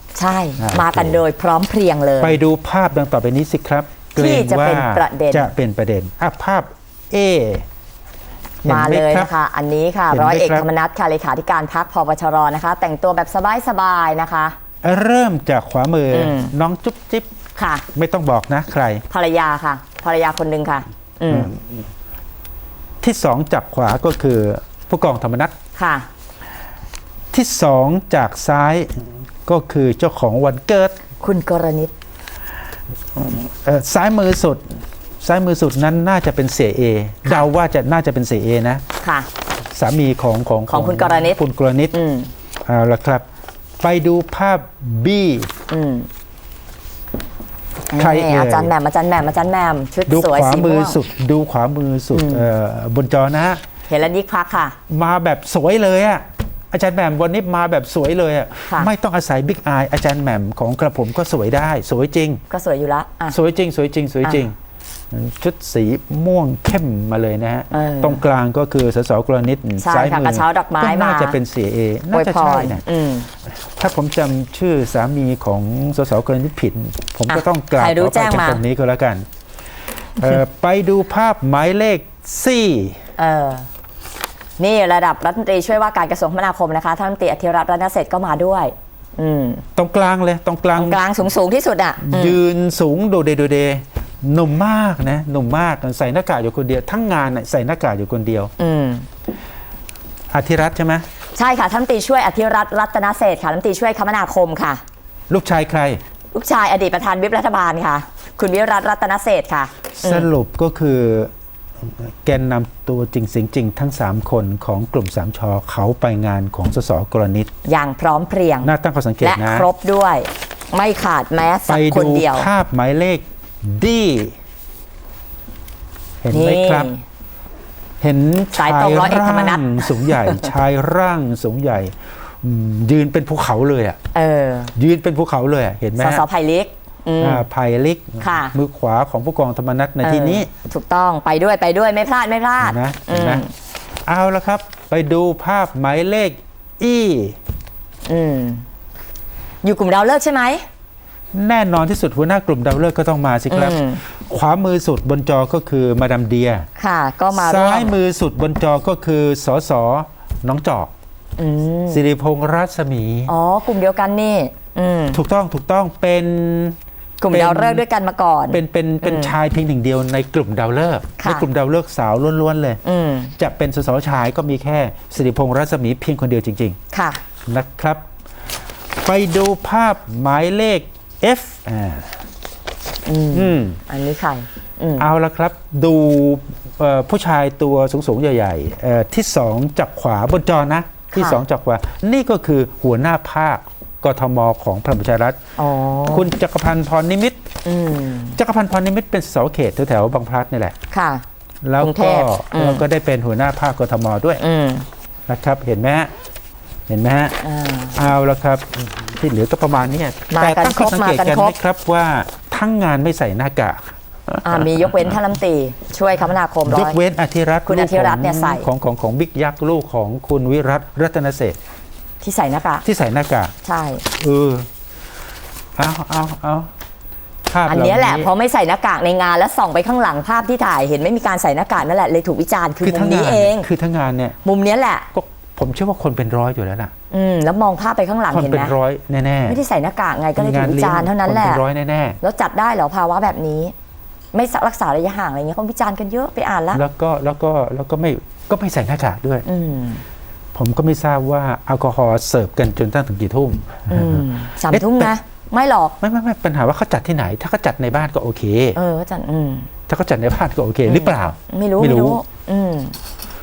ใช่อ่ามากันโดยพร้อมเพรียงเลย ไปดูภาพดังต่อไปนี้สิครับที่จะเป็นประเด็นจะเป็นประเด็นอะภาพ A ห็นมาไหเลยครับนะคะอันนี้ค่ะเห็นไหมร้อยเอกครับธรรมนัฐค่ะเลขาธิการพักพปชรนะคะ แต่งตัวแบบสบายๆนะคะ เริ่มจากขวามืออมน้องจุ๊บจิ๊บค่ะ ไม่ต้องบอกนะใคร ภรรยาค่ะ ภรรยาคนหนึ่งค่ะอืมที่สองจากขวาก็คือ ผู้กองธรรมนัฐค่ะ ที่สองจากซ้ายก็คือเจ้าของวันเกิด คุณกรณิตเอ่อซ้ายมือสุด ซ้ายมือสุดนั้นน่าจะเป็นเสียเอเดาว่าจะน่าจะเป็นเสียเอนะ ค่ะ สามีของของของคุณกรณิต คุณกรณิตอืมเอาละครับ ไปดูภาพ B อืมใครนี่เอ่ยอาจารย์แหม่มอาจารย์แหม่มอาจารย์แหม่มชุดดูสวยขวาสีมืม่อวงสุด ดูขวามือสุดเอ่อบนจอนะฮะ เห็นแล้วยิกพักค่ะ มาแบบสวยเลยอะอาจารย์แหม่มวันนี้มาแบบสวยเลยอะค่ะ ไม่ต้องอาศัยบิ๊กอายอาจารย์แหม่มของกระผมก็สวยได้ สวยจริง ก็สวยอยู่แล้วอะ สวยจริง สวยจริง สวยจริง ชุดสีม่วงเข้มมาเลยนะฮะ เออตรงกลางก็คือสสกรณิตใช่ซ้ายค่ะมืกระเช้าดอกไม้น่ามา จะเป็นเสียเออน่าวยจะพใช่รนะอืม ถ้าผมจำชื่อสามีของสสกรณิตผิด ผมก็อะต้องกราบใครรู้ขอไปแจ้งกันมา ตรงนี้ก็แล้วกันเอ่อไปดูภาพหมายเลขสี่ เออ นี่ระดับรัฐมนตรีช่วยว่าการกระทรวงคมนาคมนะคะท่านรัฐมนตรีอธิรัตน์รัตนเศรษฐ์ก็มาด้วย อืมตรงกลางเลยตรงกลางกลางสูงสูงๆที่สุดอะอืมยืนสูงโดเดโดเดหนุ่มมากนะหนุ่มมากใส่หน้ากากอยู่คนเดียว ทั้งงานน่ะใส่หน้ากากอยู่คนเดียวอืม อธิรัตน์ใช่ไหมใช่ค่ะท่านรัฐมนตรีช่วยอธิรัตน์รัตนเศรษฐ์ค่ะรัฐมนตรีช่วยคมนาคมค่ะ ลูกชายใคร ลูกชายอดีตประธานวิปรัฐบาลค่ะ คุณวิรัตน์รัตนเศรษฐ์ค่ะ สรุปก็คือ แกนนำตัวจริงเสิงจริงทั้ง 3 คนของกลุ่มสามชอเขาไปงานของสสกรณิต อย่างพร้อมเพรียงน่าตั้งข้อสังเกตและนะครบด้วย ไม่ขาดแม้ไปสักคนดูเดียวภาพหมายเลขดี เห็นไหมนี่ครับ เห็นสายตรงร้อยเอกธรรมนัสงสูงใหญ่ ชายร่างสูงใหญ่อืมยืนเป็นภูเขาเลยอะเออยืนเป็นภูเขาเลยอะเห็นไหมสฮะสไผ่เล็ก อืมอ่าไผ่ลิกค่ะมือขวาของผู้กองธรรมนัฐในที่นี้เออถูกต้องไปด้วยไปด้วยไม่พลาดไม่พลาดเห็นไหมเห็นไหมอืมเอาละครับ ไปดูภาพหมายเลขอีอืมอยู่กลุ่มดาวเลิกษ์ใช่ไหม แน่นอนที่สุดหัวหน้ากลุ่มดาวเลิกษ์ก็ต้องมาสิครับอืมขวามือสุดบนจอก็คือมาดามเดีย ค่ะ ก็มาร่ซ้าวยมมือสุดบนจอก็คือสอสอน้องจอกอืมสิริพงษ์รัศมี อ๋อ กลุ่มเดียวกันนี่อืมถูกต้องถูกต้องเป็น กลุ่มเป็นดาวเลิกษ์ด้วยกันมาก่อน เป็นเป็นเป็นชายเพียงหนึ่งเดียวในกลุ่มดาวเลิกษ์ค่ะในกลุ่มดาวเลิกษ์สาวล้วนๆเลยอืมจะเป็นสสชายก็มีแค่สิริพงษ์รัศมีเพียงคนเดียวจริงค่ะๆนะครับ ไปดูภาพหมายเลข F อ่าอืมอืมอันนี้ใครอืมเอาละครับดูเอ่อผู้ชายตัวสูงๆ ใหญ่ๆเอ่อที่สองจากขวาบนจอนะ ที่ค่ะสองจากขวา นี่ก็คือหัวหน้าภาค กทมของพลังประชารัฐอ๋อคุณจักรพันธ์พรนิมิตรอืมจักรพันธ์พรนิมิตรเป็นสสเขตแถวๆบางพลัดนี่แหละค่ะ แล้วกรุงเทก็พอืมแล้วก็ได้เป็นหัวหน้าภาคกทมด้วยอืมนะครับ เห็นไหมฮะเห็นไหมฮะอ่าเอาละครับที่เหลือก็ประมาณเนี้ยมาแต่กันตั้งข้อสังเกตครบมากักันนครไหมบครับว่าทั้งงานไม่ใส่หน้ากากอ่ามียกเว้นท่านรัฐมนตรีช่วยคมนาคมร้ยอกยเว้นอธิรัตน์คุณลูอกธิรัตน์เนี่ยใส่ของของของบิ๊กยักษ์ลูกของคุณวิรัตรัตนเศรษฐ์ ที่ใส่หน้ากากที่ใส่หน้ากากใช่ เออเอาเอาเอาภาพอันเาเนี้ยแหละพอไม่ใส่หน้ากากในงานแล้วส่องไปข้างหลังภาพที่ถ่ายเห็นไม่มีการใส่หน้ากากนั่นแหละเลยถูกวิจารณ์คือคือมุทั้มงนี้งานเองคือทั้งงานเนี่ย มุมเนี้ยแหละ ก็ผมเชื่อว่าคนเป็นร้อยอยู่แล้วล่ะอืมแล้วมองภาพไปข้างหลังคนเห็นเป็ไหนมร้อยแน่ๆไม่ได้ใส่หน้ากากไงก็เลยถูกวิจารณ์เท่านั้นแหละคเป็นร้อยแน่แล้วจัดได้เหรอภาวะแบบนี้ ไม่รักษาระยะห่างอะไรเงี้ยเขาวิจารณ์กันเยอะไปอ่านละๆแล้วก็แล้วก็แล้วก็ไม่ก็ไม่ใส่หน้ากากด้วย อืม ผมก็ไม่ทราบว่าแอลกอฮอล์เสิร์ฟกันจนตั้งถึงกี่ทุ่มอืมสามเอ๊ะทุ่มนะ ไม่หรอกไม่ไม่ไม่ปัญหาว่าเขาจัดที่ไหน ถ้าเขาจัดในบ้านก็โอเค เออก็จัดอืมถ้าเขาจัดในบ้านก็โอเค หรือเปล่า ไม่รู้ไม่ไม่รู้รู้อืม